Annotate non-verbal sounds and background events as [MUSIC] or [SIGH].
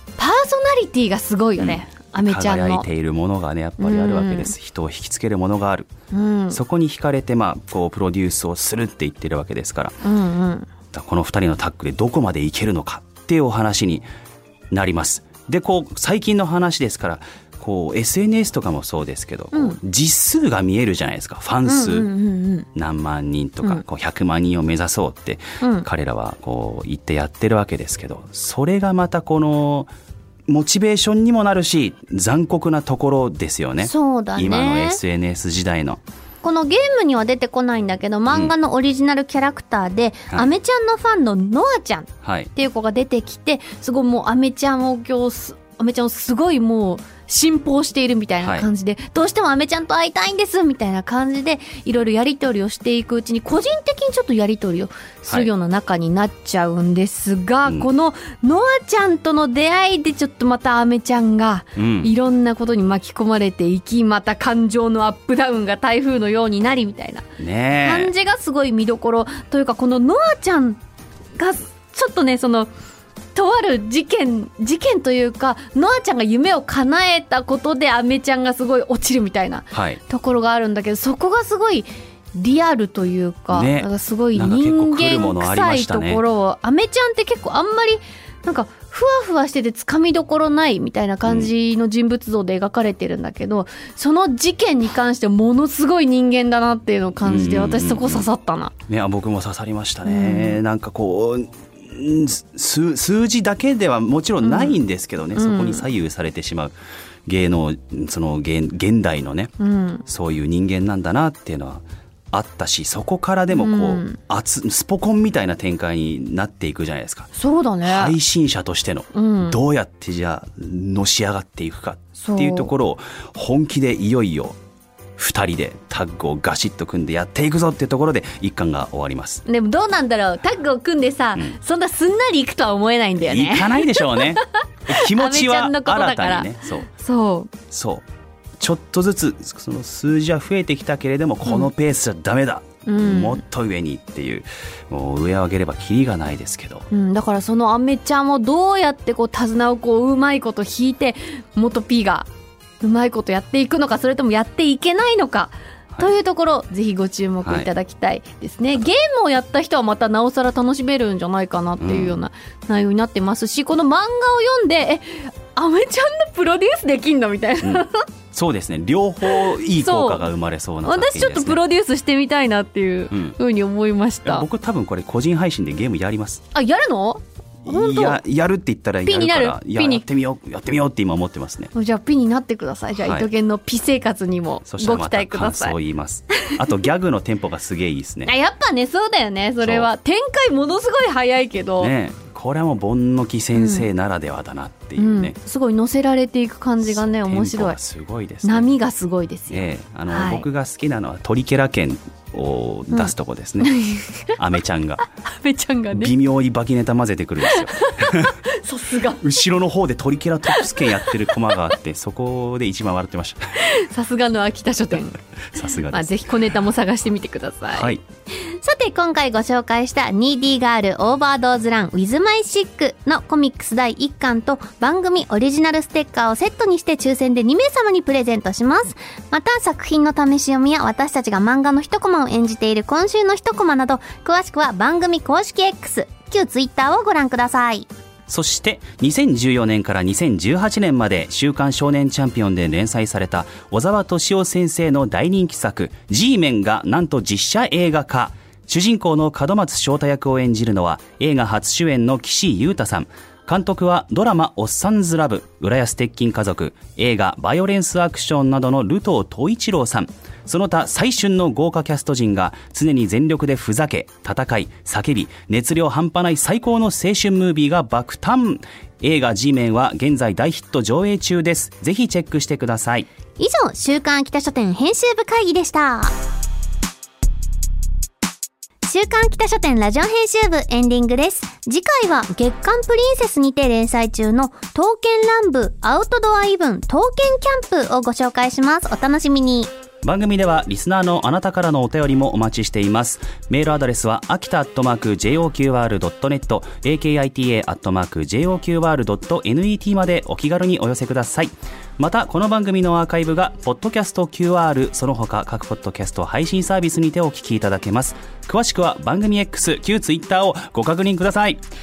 パーソナリティがすごいよね、アメちゃん輝いの。ているものがねやっぱりあるわけです、人を引きつけるものがある、うんそこに惹かれてまあこうプロデュースをするって言ってるわけですからうんうんだからこの2人のタッグでどこまでいけるのかっていうお話になります。でこう最近の話ですからこう SNS とかもそうですけど、こう実数が見えるじゃないですかファン数、うんうん何万人とか、こう100万人を目指そうって、うん彼らはこう言ってやってるわけですけどそれがまたこのモチベーションにもなるし残酷なところですよねそうだね今の SNS 時代の。このゲームには出てこないんだけど漫画のオリジナルキャラクターで、はいアメちゃんのファンのノアちゃんっはいていう子が出てきてすごいもうアメちゃんを今日すアメちゃんをすごいもう信奉しているみたいな感じで、どうしてもアメちゃんと会いたいんですみたいな感じでいろいろやり取りをしていくうちに個人的にちょっとやり取りをするような中になっちゃうんですが、うんこのノアちゃんとの出会いでちょっとまたアメちゃんがうんいろんなことに巻き込まれていきまた感情のアップダウンが台風のようになりみたいなね感えじがすごい見どころというかこのノアちゃんがちょっとねそのとある事件事件というかノアちゃんが夢を叶えたことでアメちゃんがすごい落ちるみたいなはいところがあるんだけどそこがすごいリアルというか,、ねなんかすごいなんか結人構来るも間のありま臭いしたとねころを、アメちゃんって結構あんまりなんかふわふわしててつかみどころないみたいな感じの人物像で描かれてるんだけど、その事件に関してものすごい人間だなっていうのを感じて、うんうんうん私そこ刺さったな。ねあ僕も刺さりましたね、なんかこうん数数字だけではもちろんないんですけどね、うんそこに左右されてしまう芸能その現現代のねうんそういう人間なんだなっていうのはあったしそこからでもこう、うん熱スポコンみたいな展開になっていくじゃないですかそうだね、配信者としての、うんどうやってじゃあのし上がっていくかそうっていうところを本気でいよいよ2人でタッグをガシッと組んでやっていくぞっていうところで一巻が終わります。でもどうなんだろうタッグを組んでさ、んそんなすんなりいくとは思えないんだよいね。かないでしょう [LAUGHS] ね気持ちはアメちゃ新んのことだからたにねそうそうそうちょっとずつその数字は増えてきたけれどもこのペースじゃダメだ、うんもっと上にっていうもう上を上げればキリがないですけどうん、だからそのアメちゃんをどうやってこう手綱をこううまいこと引いて元 P がうまいことやっていくのかそれともやっていけないのはか、いというところぜひご注目いただきたいですね、ゲームをやった人はまたなおさら楽しめるんじゃないかなっていうような内容になってますし、この漫画を読んでえアメちゃんのプロデュースできんのみたいな、そうですね両方いいそ効う果が生まれそうな作品私ちです、ょっね、とプロデュースしてみたいなっていううんふうに思いました、僕多分これ個人配信でゲームやりますあやるの本当ややるって言ったらやピンるになかるらいやピンにやってみようやってみようって今思ってますねじゃあピになってくださいじゃあはい糸犬のピ生活にもそごし期たらま待たくだ感さい想を言いますあとギャグのテンポがすげえいいですねあやっぱねそうだよねそれは展開ものすごい早いけど、ねえこれはもう盆の木先生ならではだなっていううんね、、すごい乗せられていく感じがテねンポ面白いがすごいですね波がすごいですよ、ええあの、はい僕が好きなのはトリケラ剣を出すとこですね、 [LAUGHS] アメちゃん [LAUGHS] が阿部ちゃんがね微妙にバキネタ混ぜてくるんですよさすが後ろの方でトリケラトプス剣やってる駒があってそこで一番笑ってましさすがの秋田書店たさすがまあです、ぜひ小ネタも探してみてください、はいさて今回ご紹介した 2D ガールオーバードーズラン with my sick のコミックス第1巻と番組オリジナルステッカーをセットにして抽選で2名様にプレゼントします。また作品の試し読みや私たちが漫画の一コマを演じている今週の一コマなど詳しくは番組公式 X 旧 Twitter をご覧ください。そして2014年から2018年まで「週刊少年チャンピオン」で連載された小沢敏夫先生の大人気作「G メン」がなんと実写映画化主人公の門松翔太役を演じるのは映画初主演の岸優太さん監督はドラマ「おっさんずラブ」「浦安鉄筋家族」映画「バイオレンスアクション」などのルトー東一郎さんその他最旬の豪華キャスト陣が常に全力でふざけ戦い叫び熱量半端ない最高の青春ムービーが爆誕映画 G メンは現在大ヒット上映中ですぜひチェックしてください以上週刊秋田書店編集部会議でした週刊秋田書店ラジオ編集部エンディングです次回は月刊プリンセスにて連載中の刀剣乱舞アウトドアイブン刀剣キャンプをご紹介しますお楽しみに番組ではリスナーのあなたからのお便りもお待ちしていますメールアドレスは秋田アットマーク JOQR.net akita アットマーク JOQR.net までお気軽にお寄せくださいまたこの番組のアーカイブがポッドキャスト QR その他各ポッドキャスト配信サービスにてお聞きいただけます詳しくは番組 X 旧 Twitter をご確認ください